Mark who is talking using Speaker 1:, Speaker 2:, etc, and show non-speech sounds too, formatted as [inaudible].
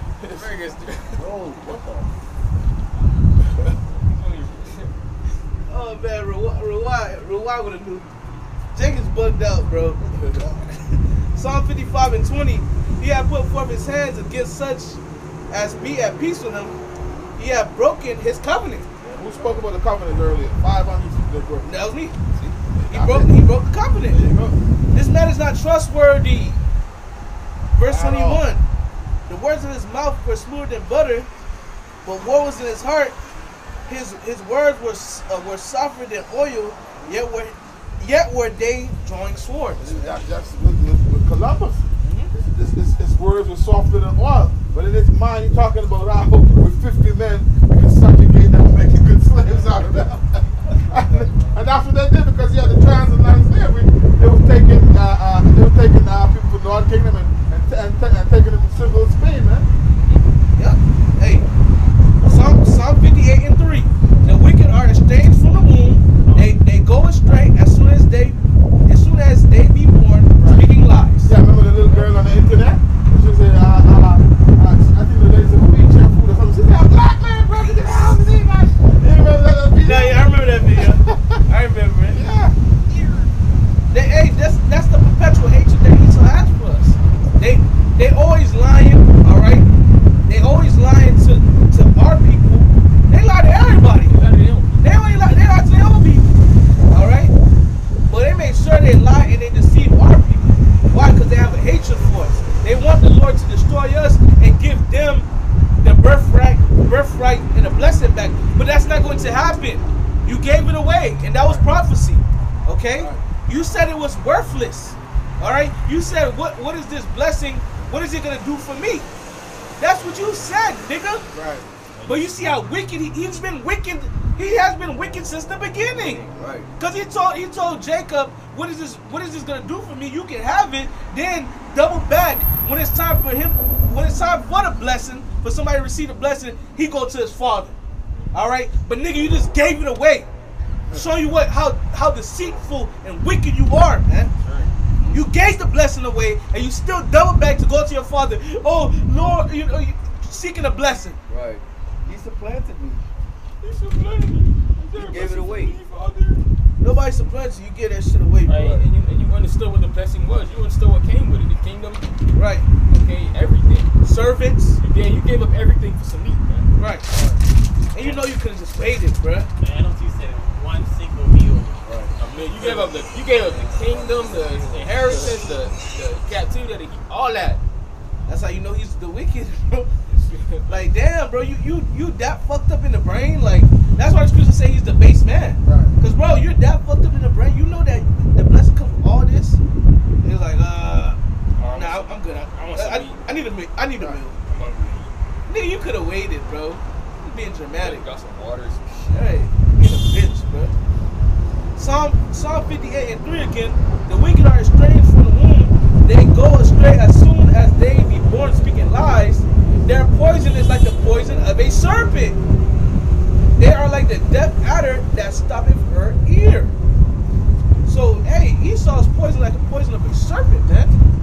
Speaker 1: Bro, what the?
Speaker 2: Oh, man, Ruwai, Ruwai would have knew. Jenkins bugged out, bro. [laughs] Psalm 55 and 20. He had put forth his hands against such as be at peace with him. He had broken his covenant.
Speaker 3: Who spoke about the covenant earlier? 500 the group.
Speaker 2: That was me. He broke, he broke the covenant.
Speaker 3: There you go.
Speaker 2: This man is not trustworthy. Verse 21. The words of his mouth were smoother than butter, but what was in his heart? His his words were uh, were softer than oil, yet were yet were they drawing swords.
Speaker 3: That, that's with, with, with Columbus. His, his, his words were softer than oil. But in his mind, he's talking about how with 50 men, we can subjugate them and make good [laughs] slaves out of them. and that's what they did because he had the transatlantic slavery. They were taking, uh, uh, they were taking uh, people from North Kingdom and, and, and, and taking them to Seville Spain, man.
Speaker 2: Yep. Hey. Psalm Psalm 58 and 3. The wicked are estranged from the womb. They they go astray as soon as they as soon as they be born, speaking lies.
Speaker 3: Yeah, remember the little girl on the internet? She said, uh, uh, uh, I think the lady said, who eat your food or something. She said, a black man, bro, get the house and eat my. You remember that video?
Speaker 2: Yeah, yeah, I remember that video. I remember it. [laughs]
Speaker 3: Yeah.
Speaker 2: They, hey, that's that's the perpetual hatred that Esau has. They they always lying, all right. They always lying to to our people. They lie to everybody. They only lie. They lie to their own people, all right. But they make sure they lie and they deceive our people. Why? Because they have a hatred for us. They want the Lord to destroy us and give them the birthright, birthright and a blessing back. But that's not going to happen. You gave it away, and that was prophecy. Okay? You said it was worthless. All right? You said, what what is this blessing? What is it gonna do for me? That's what you said, nigga.
Speaker 3: Right.
Speaker 2: But you see how wicked he, he's been wicked. He has been wicked since the beginning.
Speaker 1: Right.
Speaker 2: Cause he told he told Jacob, what is this? What is this gonna do for me? You can have it. Then double back when it's time for him. When it's time for the blessing, for somebody to receive the blessing, he go to his father. All right. But nigga, you just gave it away. Showing you what how how deceitful and wicked you are, man. You gave the blessing away, and you still double back to go to your father. Oh Lord, you know, seeking a blessing.
Speaker 1: Right. He supplanted me. He supplanted me.
Speaker 4: He
Speaker 1: gave it away.
Speaker 2: Nobody supplants you. You get that shit away, bro.
Speaker 4: Right, and you, and you understood what the blessing was. You understood what came with it. The kingdom,
Speaker 2: Right.
Speaker 4: okay, everything.
Speaker 2: Servants.
Speaker 4: You gave, you gave up everything for some meat, man.
Speaker 2: Right. And you know you could have just waited, bruh.
Speaker 5: Man, I don't you said one single meal.
Speaker 4: I mean, you gave up the you gave up the kingdom, the inheritance, the, the captivity, all that.
Speaker 2: That's how you know he's the wicked, bro. Like, damn, bro, you you you that fucked up in the brain. Like, that's why the scriptures say he's the base man.
Speaker 3: Right.
Speaker 2: Cause, bro, you're that fucked up in the brain. You know that the blessing comes from all this. It's like, uh,
Speaker 4: I'm
Speaker 2: nah, I'm good. I,
Speaker 4: I want some
Speaker 2: I. I need a meal. I need a meal.
Speaker 4: hungry.
Speaker 2: Nigga, you could have waited, bro. You're being dramatic.
Speaker 4: Got some water, some shit.
Speaker 2: Hey, being a bitch, bro. Psalm Psalm 58 and 3 again. The wicked are estranged from the womb. They go astray as soon as they be born speaking lies. Their poison is like the poison of a serpent. They are like the deaf adder that stoppeth her ear. So, hey, Esau's poison like the poison of a serpent, man.